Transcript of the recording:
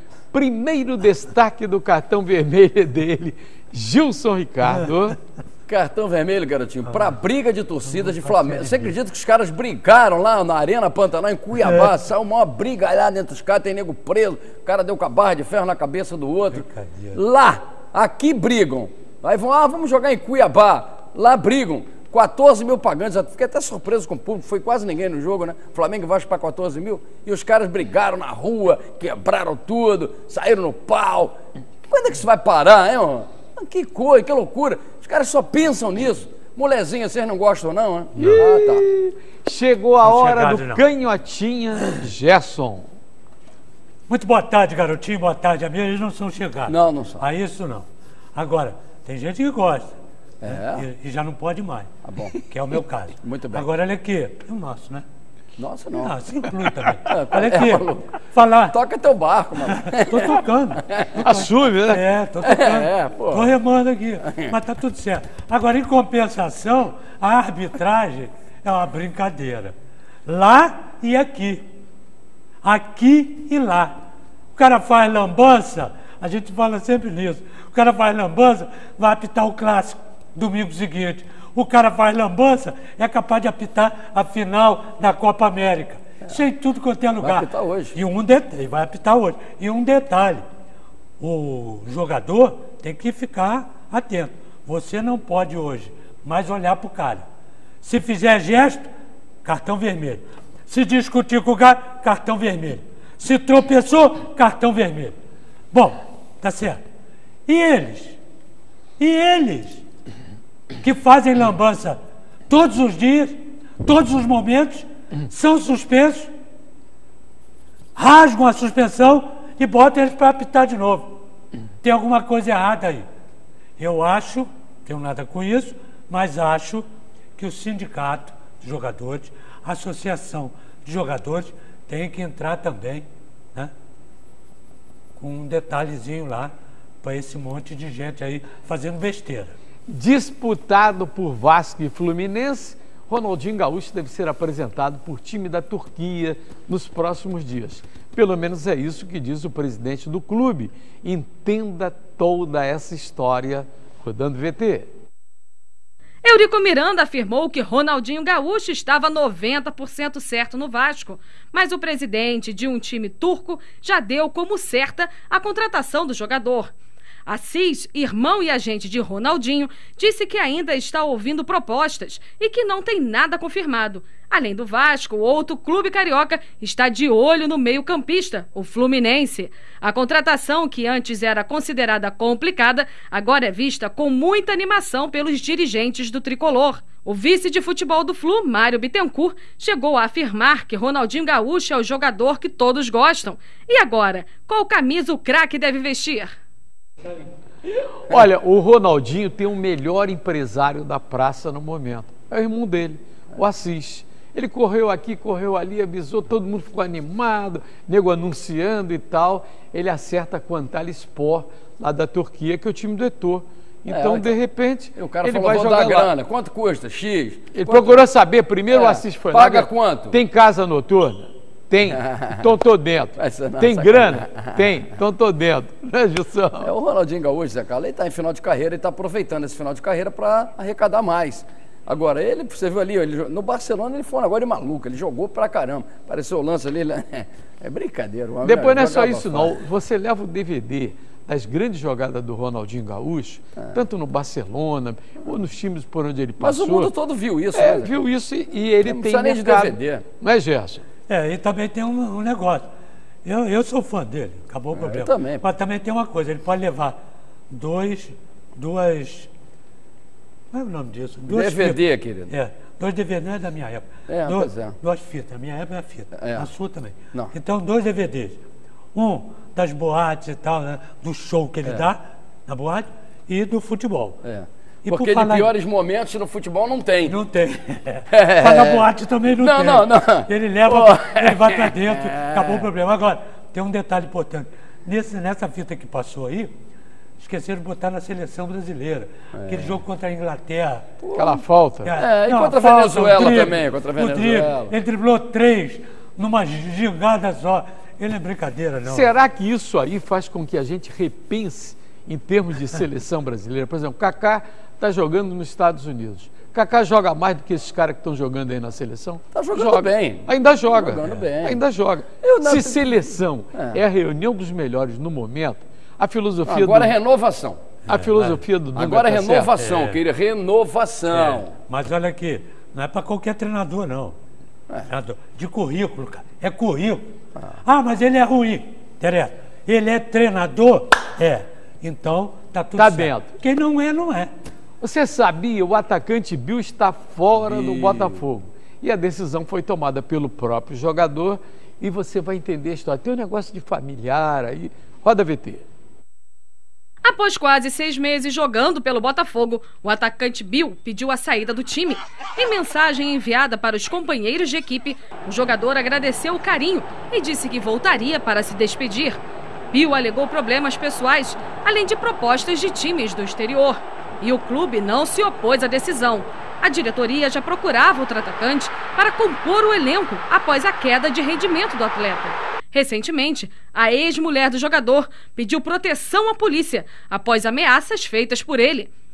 Primeiro destaque do cartão vermelho é dele, Gilson Ricardo. Cartão vermelho, garotinho, pra briga de torcidas de Flamengo. Você acredita que os caras brincaram lá na Arena Pantanal, em Cuiabá? É. Saiu uma briga lá dentro dos caras, tem nego preso, o cara deu com a barra de ferro na cabeça do outro. Lá, aqui brigam. Aí vão, ah, vamos jogar em Cuiabá. Lá brigam. 14 mil pagantes, fiquei até surpreso com o público, foi quase ninguém no jogo, né? Flamengo e Vasco para 14 mil, e os caras brigaram na rua, quebraram tudo, saíram no pau. Quando é que isso vai parar, hein, ó? Que coisa, que loucura. Os caras só pensam nisso. Molezinha, vocês não gostam, não, né? Ah, tá. Chegou a hora chegado, do não. canhotinha Gerson. Muito boa tarde, garotinho, boa tarde, amigos. Eles não são chegados. Não, não são. A isso não. Agora, tem gente que gosta. É. Né? E, e, já não pode mais. Tá bom. Que é o meu caso. Muito bem. Agora, olha aqui, é o nosso, né? Nossa, não. Ah, se inclui também. É, olha aqui, é, falar. Toca teu barco, mano. Tô tocando. Assume, né? É, tô tocando. É, pô. Tô remando aqui. Mas tá tudo certo. Agora, em compensação, a arbitragem é uma brincadeira. Lá e aqui. Aqui e lá. O cara faz lambança, a gente fala sempre nisso. O cara faz lambança, vai apitar o clássico domingo seguinte. O cara faz lambança, é capaz de apitar a final da Copa América. É. Isso em tudo quanto é lugar. Vai apitar hoje. E um detalhe, vai apitar hoje. E um detalhe: o jogador tem que ficar atento. Você não pode hoje mais olhar para o cara. Se fizer gesto, cartão vermelho. Se discutir com o cara, cartão vermelho. Se tropeçou, cartão vermelho. Bom, tá certo. E eles? E eles? Que fazem lambança todos os dias, todos os momentos, são suspensos, rasgam a suspensão e botam eles para apitar de novo. Tem alguma coisa errada aí. Eu acho, tenho nada com isso, mas acho que o sindicato de jogadores, a associação de jogadores, tem que entrar também, né? Com um detalhezinho lá para esse monte de gente aí fazendo besteira. Disputado por Vasco e Fluminense, Ronaldinho Gaúcho deve ser apresentado por time da Turquia nos próximos dias. Pelo menos é isso que diz o presidente do clube. Entenda toda essa história rodando VT. Eurico Miranda afirmou que Ronaldinho Gaúcho estava 90% certo no Vasco, mas o presidente de um time turco já deu como certa a contratação do jogador. Assis, irmão e agente de Ronaldinho, disse que ainda está ouvindo propostas e que não tem nada confirmado. Além do Vasco, outro clube carioca está de olho no meio-campista, o Fluminense. A contratação, que antes era considerada complicada, agora é vista com muita animação pelos dirigentes do tricolor. O vice de futebol do Flu, Mário Bittencourt, chegou a afirmar que Ronaldinho Gaúcho é o jogador que todos gostam. E agora, qual camisa o craque deve vestir? Olha, o Ronaldinho tem o melhor empresário da praça no momento. É o irmão dele, o Assis. Ele correu aqui, correu ali, avisou, todo mundo ficou animado, nego anunciando e tal. Ele acerta com o Antalya Sport, lá da Turquia, que é o time do Etor. Então, é, de repente, o cara ele falou, vai jogar dar grana. Quanto custa? X. Ele quanto... procurou saber. Primeiro é, o Assis foi Paga lá, quanto? Tem casa noturna? Tem. Então tô dentro. Tem grana? Tem. Então tô dentro. Né, Gilson? É o Ronaldinho Gaúcho, Zé Carlos, ele está em final de carreira e está aproveitando esse final de carreira para arrecadar mais. Agora, ele, você viu ali, ele, no Barcelona ele foi um negócio de maluco, ele jogou pra caramba. Apareceu o lance ali, é, é brincadeira. Depois não é só isso não, você leva o DVD das grandes jogadas do Ronaldinho Gaúcho, é. tanto no Barcelona, ou nos times por onde ele passou. Mas o mundo todo viu isso, é, né? viu isso e, e ele não tem nem de DVD. Não é, Gerson? É, e também tem um, um negócio. Eu, eu sou fã dele, acabou o é, problema. Eu também. Mas também tem uma coisa, ele pode levar dois, duas Como é o nome disso? DVD, fitas. querido. É, dois DVDs da minha época. É, Do- pois é. Duas fitas. Na minha época é fita. É. Na sua também. Não. Então, dois DVDs. Um das boates e tal, né? Do show que ele dá na boate e do futebol. É. E Porque por de em- piores momentos no futebol não tem. Não tem. Mas na boate também não, Não, tem. não, não. Ele leva, Pô. ele vai pra dentro, acabou o problema. Agora, tem um detalhe importante. Nesse, nessa fita que passou aí, esqueceram de botar na seleção brasileira. Aquele jogo contra a Inglaterra. Aquela falta. É, e Não, contra a falta, Venezuela drible, também, contra a o drible. Venezuela. Ele driblou três numa gigada só. Ele é brincadeira, não. Será que isso aí faz com que a gente repense em termos de seleção brasileira? Por exemplo, Kaká está jogando nos Estados Unidos. Kaká joga mais do que esses caras que estão jogando aí na seleção? Tá jogando joga. bem. Ainda joga. Jogando bem. Ainda joga. Eu não- Se seleção É. é. a reunião dos melhores no momento, a filosofia Agora é do, renovação. a filosofia do Dunga Agora é tá certa. renovação, É. querido. Renovação. É, mas olha aqui, não é para qualquer treinador, não. É. Treinador De currículo, cara. É currículo. Ah, mas ele é ruim. Interessa. Ele é treinador? É. Então, tá tudo Tá certo. dentro. Quem não é, não é. Você sabia, o atacante Bill está fora do Botafogo. E a decisão foi tomada pelo próprio jogador e você vai entender a história. Tem um negócio de familiar aí. Roda VT. Após quase seis meses jogando pelo Botafogo, o atacante Bill pediu a saída do time. Em mensagem enviada para os companheiros de equipe, o jogador agradeceu o carinho e disse que voltaria para se despedir. Bill alegou problemas pessoais, além de propostas de times do exterior. E o clube não se opôs à decisão. A diretoria já procurava outro atacante para compor o elenco após a queda de rendimento do atleta. Recentemente, a ex-mulher do jogador pediu proteção à polícia após ameaças feitas por ele.